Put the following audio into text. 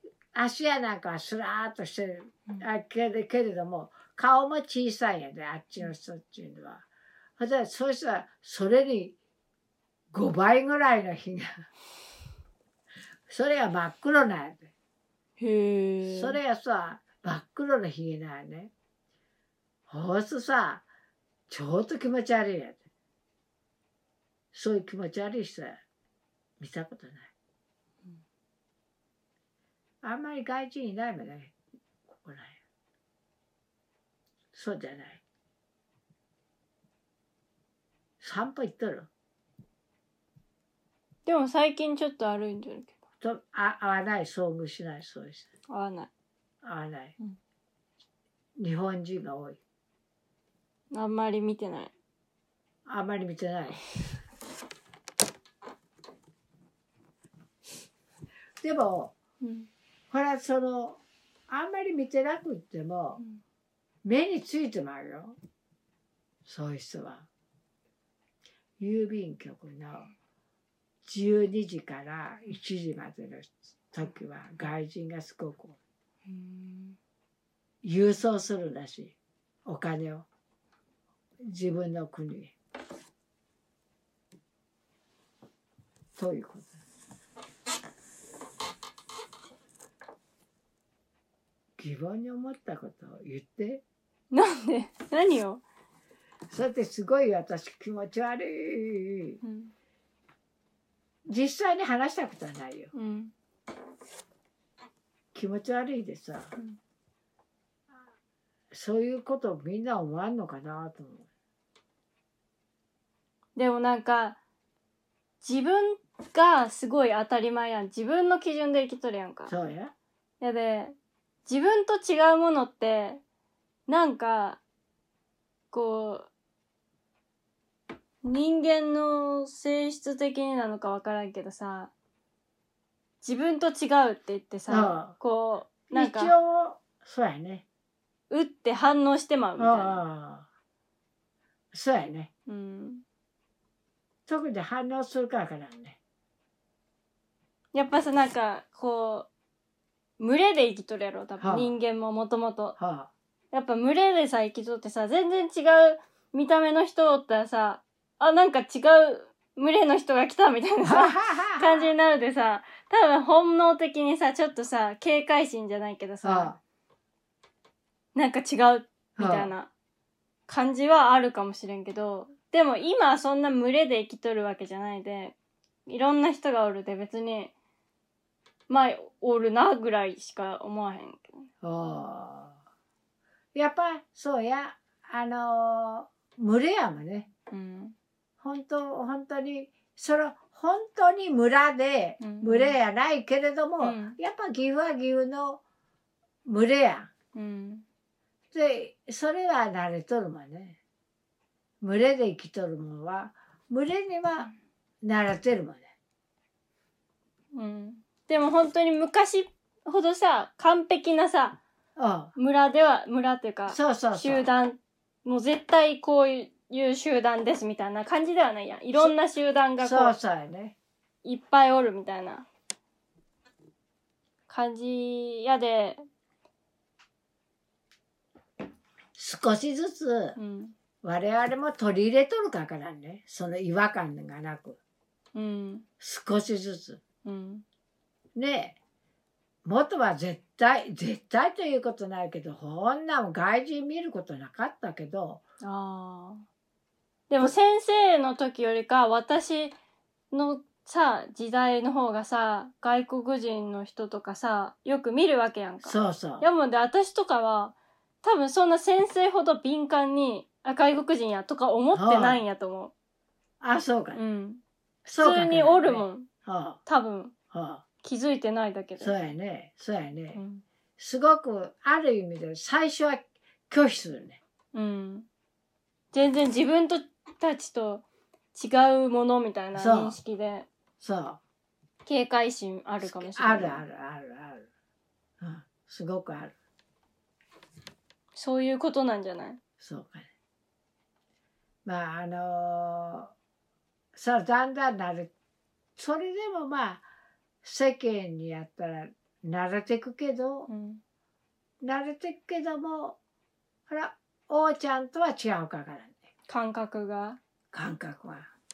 足やなんかはスラーっとしてる。あけれけれども顔も小さいんやであっちの人っていうのは。ほんでそうしたらそれに5倍ぐらいの日がそれが真っ黒なんやへでえそれがさ真っ黒のひげなんやね。ほうするとさちょっと気持ち悪いんやでそういう気持ち悪い人は見たことない。あんまり外人いないもんね。ここらへん。そうじゃない。散歩行っとるでも最近ちょっと歩いてるけとあ合わない、遭遇しない、そうです。ど合わない合わない。うん日本人が多い。あんまり見てないあんまり見てない。でも、うんほら、その、あんまり見てなくっても、目についてまうよそういう人は郵便局の12時から1時までの時は外人がすごくうん郵送するらしいお金を自分の国へということ疑問に思ったことを言ってなんで何をそれですごい私気持ち悪い。うん実際に話したことはないよ。うん気持ち悪いでさ、うんそういうことをみんな思わんのかなと思う。でもなんか自分がすごい当たり前やん自分の基準で生きとるやんかそうや。やで自分と違うものってなんかこう人間の性質的になのか分からんけどさ自分と違うって言ってさああこうなん一か応、そうやね。打って反応してまうみたいな、ああ。そうやね。うん、特に反応するからかなんね。やっぱさなんかこう群れで生きとるやろ多はあ分人間ももともとはやっぱ群れでさ、生きとってさ、全然違う見た目の人おったらさ、あ、なんか違う群れの人が来たみたいなあ さ、。感じになるでさ、多分本能的にさ、ちょっとさ、警戒心じゃないけどさ、はなんか違うみたいはな感じはあるかもしれんけど、でも今はそんな群れで生きとるわけじゃないで、いろんな人がおるで別に、まあ、おるなぐらいしか思わへんけあど。ああ。やっぱ、そうや。あのー、群れやもんね。うん。本当、本当に、その、本当に村で、うん群れやないけれども、うんやっぱ岐阜は岐阜の群れやん。うん。で、それは慣れとるもんね。群れで生きとるもんは、群れには慣れてるもんね。うん、でも本当に昔ほどさ完璧なさう。村では村っていうんかそうそうそう。集団もう絶対こういう集団ですみたいな感じではないやんいろんな集団がこそううそうやね。いっぱいおるみたいな感じやで、少しずつうん我々も取り入れとるからからね。その違和感がなく。うん少しずつ。うんねえ元は絶対絶対ということないけどこんなん外人見ることなかったけどあーでも先生の時よりか私のさ時代の方がさ外国人の人とかさよく見るわけやんか。そうそういやもうで私とかは多分そんな先生ほど敏感にあ外国人やとか思ってないんやと思あそうか、う、うん、そう普か通におるもん、んは多分あはあ、気づいてないだけでそうやねそうやね、うん、すごくある意味で最初は拒否するねうん、全然自分とたちと違うものみたいなそう認識でそう警戒心あるかもしれなあいるあるあるある、うん、すごくあるそういうことなんじゃないそうかねまああのーさあだんだん慣れそれでもまあ世間にやったら慣れてくけどうん慣れてくけどもほら王ちゃんとは違うからね感覚が感覚は